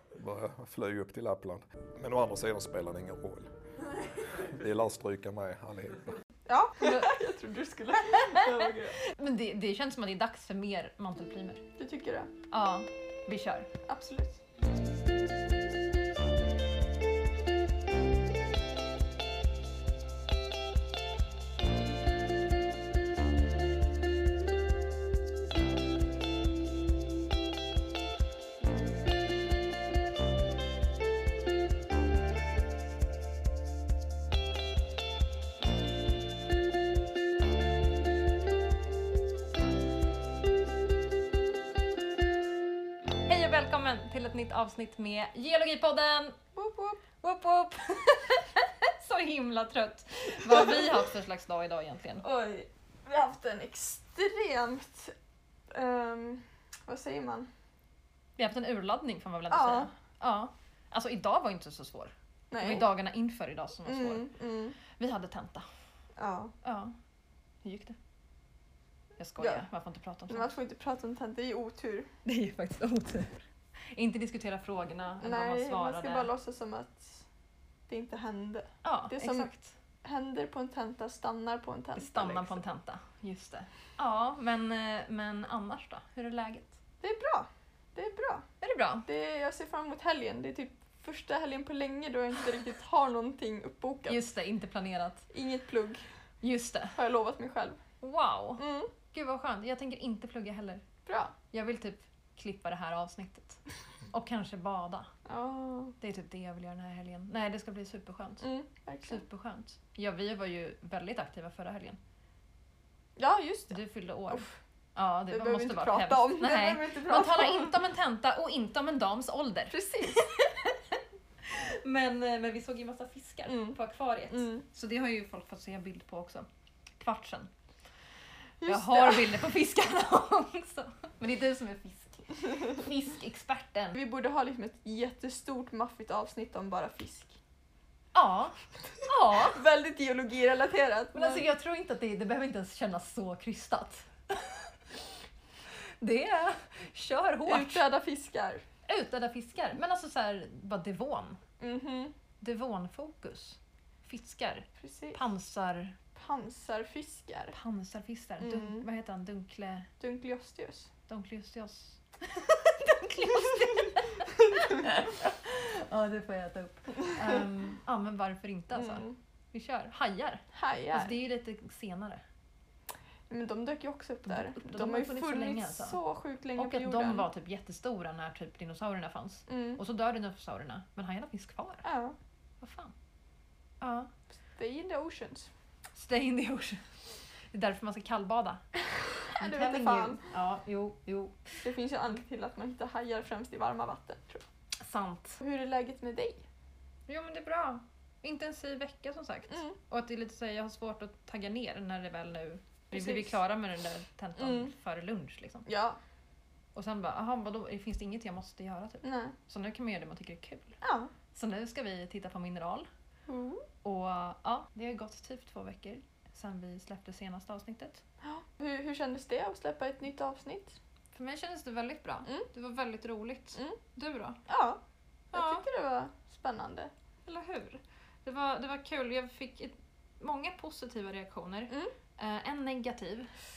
Bara flyg upp till Lappland. Men å andra sidan spelar det ingen roll. Vi lär stryka med allihopa. Ja, Men- jag trodde du skulle... Men det, det känns som att det är dags för mer mantelprimer. Du tycker det? Ja, vi kör. Absolut. Hej och välkommen till ett nytt avsnitt med Geologipodden! Woop, woop. Woop woop! Så himla trött. Vad har vi haft för slags dag idag egentligen? Oj, vi har haft en extremt... ehm, vad säger man? Vi har haft en urladdning får man väl ändå Ja. säga. Ja. Alltså idag var inte så svår. Det var ju dagarna inför idag som var svår. Mm, mm, Vi hade tenta. ja. Ja. Hur gick det? Jag skojar, Ja. man får inte prata om Men sånt. man får inte prata om tentor, det är ju otur. Det är ju faktiskt otur. Inte diskutera frågorna eller vad man Nej, man, svarade. ska bara låtsas som att det inte hände. ja, det är som- exakt. Händer på en tenta, stannar på en tenta. Stanna på liksom. en tenta. Just det. Ja, men, eh, men annars då? Hur är läget? Det är bra. Det är bra. Är det bra? Det är, jag ser fram emot helgen. Det är typ första helgen på länge då jag inte riktigt har någonting uppbokat. Just det, inte planerat. Inget plugg, Just det. har jag lovat mig själv. Wow! Mm, Gud vad skönt. Jag tänker inte plugga heller. bra. Jag vill typ klippa det här avsnittet. Och kanske bada. Ja, Det är typ det jag vill göra den här helgen. Nej, det ska bli superskönt. mm, verkligen. Superskönt. Ja, vi var ju väldigt aktiva förra helgen. Ja, just det. Du fyllde år. Uff. Ja, Det det, behöver måste vi inte vara prata hemskt. om. Det Nej. behöver vi inte Man prata talar om. inte om en tenta och inte om en dams ålder. Precis. Men, eh, men vi såg ju massa fiskar Mm. på akvariet. Mm. Så det har ju folk fått se bild på också. Kvartsen. Just jag har bilder på fiskarna också. Men det är du som är fisk. Fiskexperten. Vi borde ha liksom ett jättestort maffigt avsnitt om bara fisk. Ja. Ja. Väldigt geologirelaterat. Men alltså jag tror inte att det, det behöver inte ens kännas så krystat. Det är... Kör hårt. Utdöda fiskar. Utdöda fiskar. Men alltså så här, bara devon. Mhm, Devonfokus. Fiskar. precis. Pansar... Pansarfiskar. Pansarfiskar. Dun, Mm. vad heter han? Dunkle... Dunkleosteus. Dunkleosteos. Dunkleosteos. ja, det får jag äta upp. Ehm, ja, men varför inte alltså? Mm. Vi kör. Hajar. Hajar. Alltså, det är ju lite senare. Men de dök ju också upp De där. dök upp. De, De har har ju funnits så funnits länge, så, alltså. sjukt länge Och på att jorden. de var typ jättestora när typ dinosaurierna fanns. Mm. Och så dör dinosaurierna, men hajarna finns kvar. Ja. Vad fan? Ja. Stay in the oceans. Stay in the ocean. Det är därför man ska kallbada. I'm Det vet telling fan. you. Ja, jo, jo. Det finns ju en anledning till att man hittar hajar främst i varma vatten. Tror Sant. jag. Hur är läget med dig? Jo men det är bra. Intensiv vecka som sagt. Mm. Och att det är lite så här, jag har svårt att tagga ner när det väl nu... Vi Precis. blev ju klara med den där tentan Mm. före lunch liksom. Ja. Och sen bara, jaha vadå, finns det inget jag måste göra typ? Nej. Så nu kan man göra det man tycker är kul. Ja. Så nu ska vi titta på mineral. Mm. Och ja, det har ju gått typ två veckor sedan vi släppte senaste avsnittet. Hur, hur kändes det att släppa ett nytt avsnitt? För mig kändes det väldigt bra. Mm. Det var väldigt roligt. Mm. Du då? Ja. Jag Ja. tyckte det var spännande. Eller hur? Det var, det var kul. Jag fick ett, många positiva reaktioner. Mm. Eh, en negativ.